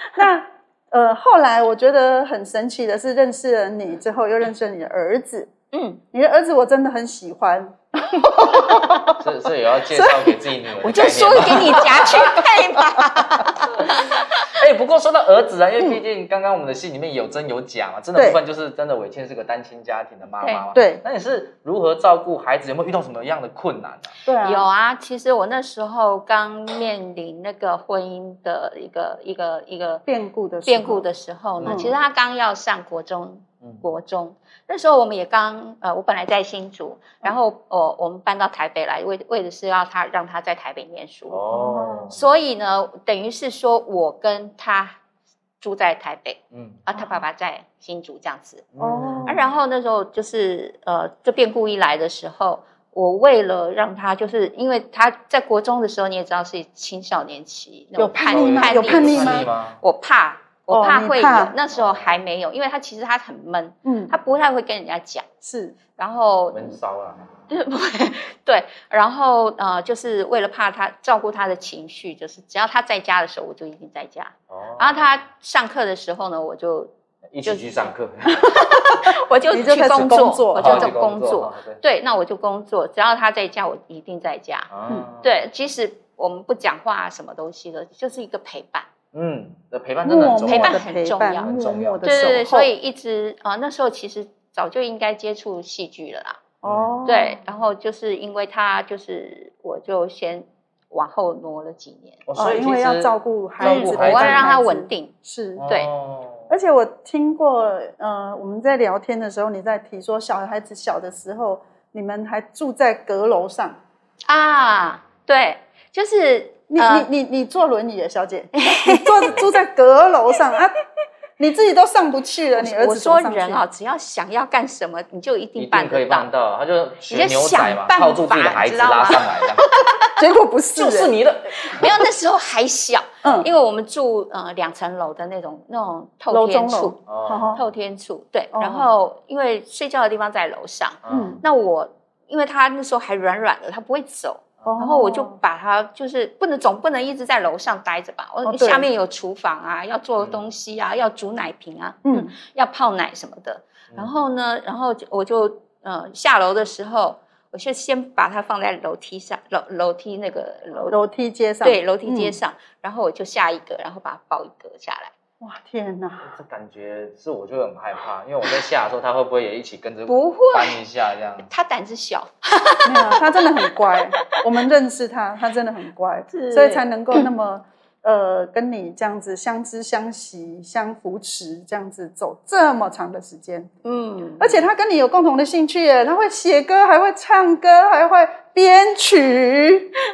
那呃，后来我觉得很神奇的是，认识了你之后，又认识了你的儿子。嗯，你的儿子我真的很喜欢，这这也要介绍给自己女儿的概念吗。我就说给你夹去配嘛。哎、不过说到儿子啊，因为毕竟刚刚我们的戏里面有真有假嘛，真的对部分就是真的伟倩是个单亲家庭的妈妈嘛。对对那你是如何照顾孩子？有没有遇到什么样的困难呢、对啊，有啊，其实我那时候刚面临那个婚姻的一个一个一个变故的时候变故的时候呢，嗯其实他刚要上国中嗯，国中那时候我们也刚呃，我本来在新竹，然后我、我们搬到台北来，为为的是要他让他在台北念书，哦，所以呢，等于是说我跟他住在台北，嗯，啊，他爸爸在新竹这样子。哦啊，然后那时候就是呃，这变故一来的时候，我为了让他，就是因为他在国中的时候，你也知道是青少年期，那种有叛逆吗叛有叛逆期吗吗？我怕，哦我怕你会有，怕那时候还没有，因为他其实他很闷，嗯，他不太会跟人家讲，是然后闷骚啊，就是 不会对，然后呃，就是为了怕他照顾他的情绪，就是只要他在家的时候，我就一定在家，哦，然后他上课的时候呢，我就一起去上课，我就你去就开始工工作好我就你走就工作。，对，对，那我就工作，只要他在家，我一定在家。啊，对，即使我们不讲话啊，什么东西的，就是一个陪伴。嗯，那陪伴真的默很默重的要陪伴。陪很重伴，要默默的对对对，守候所以一直啊、呃那时候其实早就应该接触戏剧了啦。哦，对，然后就是因为他，就是我就先往后挪了几年，哦哦，所以因为要照顾顾孩子，嗯，照我顾陪孩要伴子让孩他子稳定。是哦对而且我听过，呃，我们在聊天的时候，你在提说小孩子小的时候，你们还住在阁楼上。啊，对，就是你、呃你你你坐轮椅耶，小姐， 你坐住在阁楼上啊，你自己都上不去了，你儿我子怎说么上去人啊，，只要想要干什么，你就一一定办定可得以办到。到，他就学你就牛仔嘛，想办法靠住自己的孩子拉上来 的，结果不是，就是，你的，没有，那时候还小，嗯，因为我们住呃两层楼的那种那种楼中透天楼处，哦透天处对。哦然后因为睡觉的地方在楼上，嗯那我因为他那时候还软软的，他不会走，然然后我就把他就是不能总不能一直在楼上待着吧，哦我对下面有厨房啊，要做东西啊，要煮奶瓶啊，嗯嗯，要泡奶什么的。然后呢，然后就我就呃下楼的时候，我就先把它放在楼梯上，楼楼梯那个楼楼梯街上，对楼梯阶嗯上，然后我就下一个，然后把它抱一个下来。哇天哪，这感觉是我就很害怕，因为我在下的时候，他会不会也一起跟着不会翻一下这样？他胆子小，没有，他真的很 乖，我们认识他，他真的很乖，是所以才能够那么。 呃，跟你这样子相知相惜、相扶持，这样子走这么长的时间，嗯，而且他跟你有共同的兴趣耶，他会写歌，还会唱歌，还会编曲。